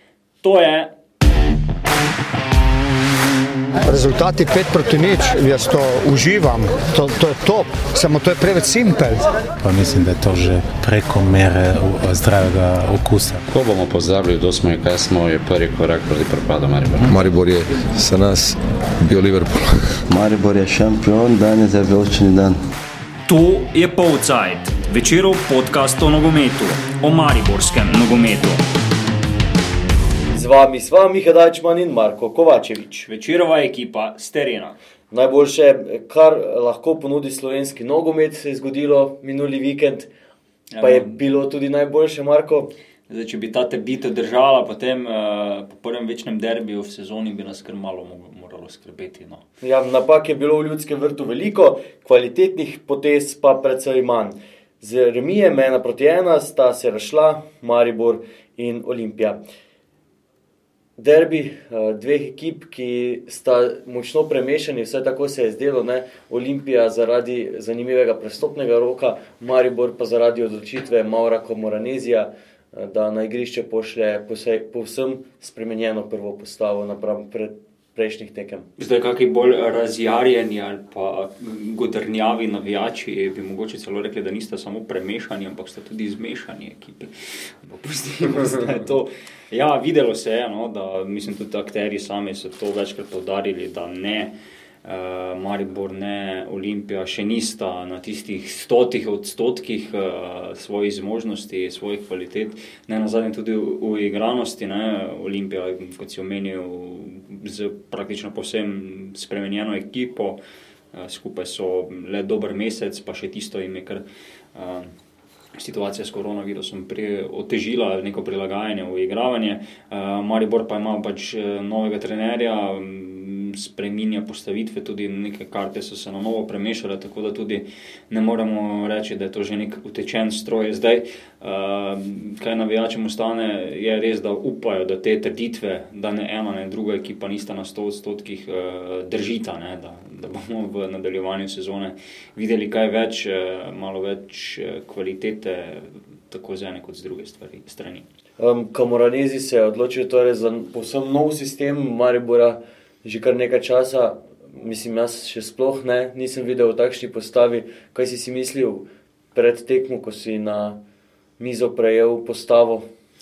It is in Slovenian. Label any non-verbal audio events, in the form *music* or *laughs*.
To je Rezultati 5 proti nič, jaz to uživam, to, to je top, samo to je preveč simpel. Pa mislim, da je to že preko mere u- zdravega okusa. Ko bomo pozabili, kdo smo in kaj smo, je prvi korak proti propadu Maribora. Maribor je za nas bio Liverpool. *laughs* Maribor je šampion, danes je veličini dan. To je Polcajt, večerov podcast o nogometu, o mariborskem nogometu. Z vami sva Miha Dajčman in Marko Kovačevič. Večerova ekipa s terena. Najboljše, kar lahko ponudi slovenski nogomet, se je zgodilo minuli vikend, pa je bilo tudi najboljše, Marko. Zdaj, če bi ta trditev držala, potem uh, po prvem večnem derbiju v sezoni bi nas kar malo mo- moralo skrbeti. No. Ja, napak je bilo v ljudskem vrtu veliko, kvalitetnih potez pa predvsej manj. Z remijem ena proti ena sta se razšla Maribor in Olimpija. Derbi eh, dveh ekip, ki sta močno premešani, vsaj tako se je zdelo, ne? Olimpija zaradi zanimivega prestopnega roka, Maribor pa zaradi odločitve Maura Komoranezija, eh, da na igrišče pošlje povsem spremenjeno prvo postavo napram pred prejšnjih tekem. Zdaj, kakšni bolj razjarjeni ali pa godrnjavi navijači bi mogoče celo rekli, da nista samo premešani, ampak sta tudi zmešani ekipi. Pustimo *laughs* zdaj to. Ja, videlo se je, no, da mislim tudi akteri sami so to večkrat povdarili, da ne. Uh, Maribor, ne Olimpija, še nista na tistih stotih odstotkih uh, svojih zmožnosti, svojih kvalitet, ne na zadnje tudi v, v igranosti. Ne. Olimpija, kot si omenil, z praktično povsem spremenjeno ekipo, uh, skupaj so le dober mesec, pa še tisto jim je kar. Uh, Situacija s koronavirusom otežila neko prilagajanje v igravanje. Uh, Maribor pa ima pač novega trenerja, spreminja postavitve, tudi neke karte so se na novo premešale, tako da tudi ne moremo reči, da je to že nek utečen stroj. Zdaj, uh, kaj navijačem ostane, je res, da upajo, da te trditve, da ne ena, ne druga ekipa nista na 100 odstotkih uh, držita, ne, da, da bomo v nadaljevanju sezone videli kaj več, eh, malo več eh, kvalitete, tako z ene kot z druge stvari, strani. Um, Kamoranezi se je odločil torej za povsem nov sistem Maribora, že kar nekaj časa. Mislim, jaz še sploh ne, nisem videl v takšni postavi. Kaj si si mislil pred tekmo, ko si na mizo prejel postavo?